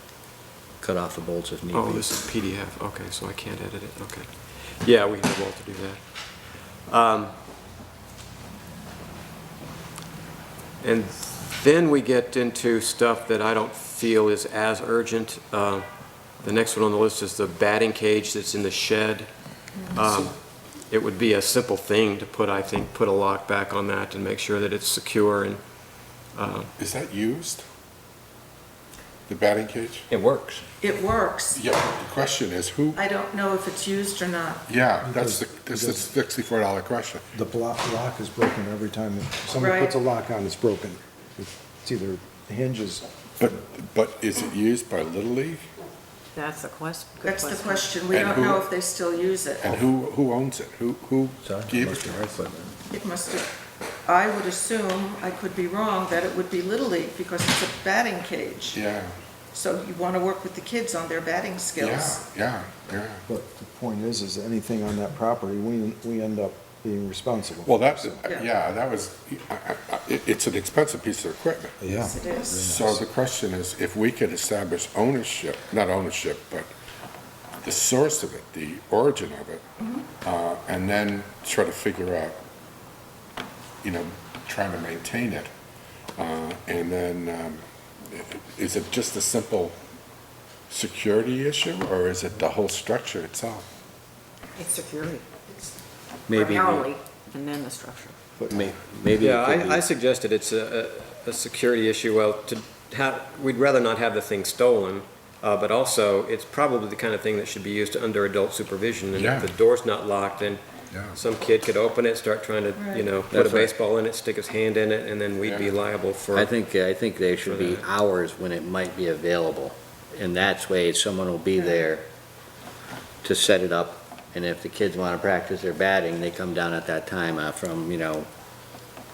Cut off the bolts if need Oh, be. this is PDF, okay, so I can't edit it, okay. Yeah, we have all to do that. Um, And then we get into stuff that I don't feel is as urgent. Uh, The next one on the list is the batting cage that's in the shed. Um, It would be a simple thing to put, I think, put a lock back on that and make sure that it's secure and, uh, Is that used? The batting cage? It works. It works. Yeah, but the question is who, I don't know if it's used or not. yeah, that's the, that's the Because- sixty-four dollar question. The block, lock is broken every time, somebody Right. puts a lock on, it's broken. It's either hinges, But, but is it used by Little League? That's the question. That's the question. We And don't who- know if they still use it. And who, who owns it? Who, who Sorry. gave it must be to right, us? but It must have, I would assume, I could be wrong, that it would be Little League because it's a batting cage. Yeah, So you want to work with the kids on their batting yeah, skills. yeah, yeah. but the point is, is anything on that property, we, we end up being responsible. Well, that's, Yeah. yeah, that was, I- I- I- it, it's an expensive piece of equipment. Yeah. Yes, it is. So the question is, if we could establish ownership, not ownership, but the source of it, the origin of it, uh, and then try to figure out, you know, trying to maintain it. uh, And then, um, i- is it just a simple security issue, or is it the whole structure itself? It's security. Maybe, Primarily, and then the structure. but may- maybe Yeah, it could I, I be, suggested it's a, a a security issue, well, to have, we'd rather not have the thing stolen, uh, but also, it's probably the kind of thing that should be used under adult supervision, and Yeah. if the door's not locked, then Yeah. some kid could open it, start trying to, you Right. know, put a That's right. baseball in it, stick his hand in it, and then we'd be Yeah. liable for. I think, I think there should For be that. hours when it might be available. And that's way someone will be there to set it up. And if the kids want to practice their batting, they come down at that time uh, from, you know,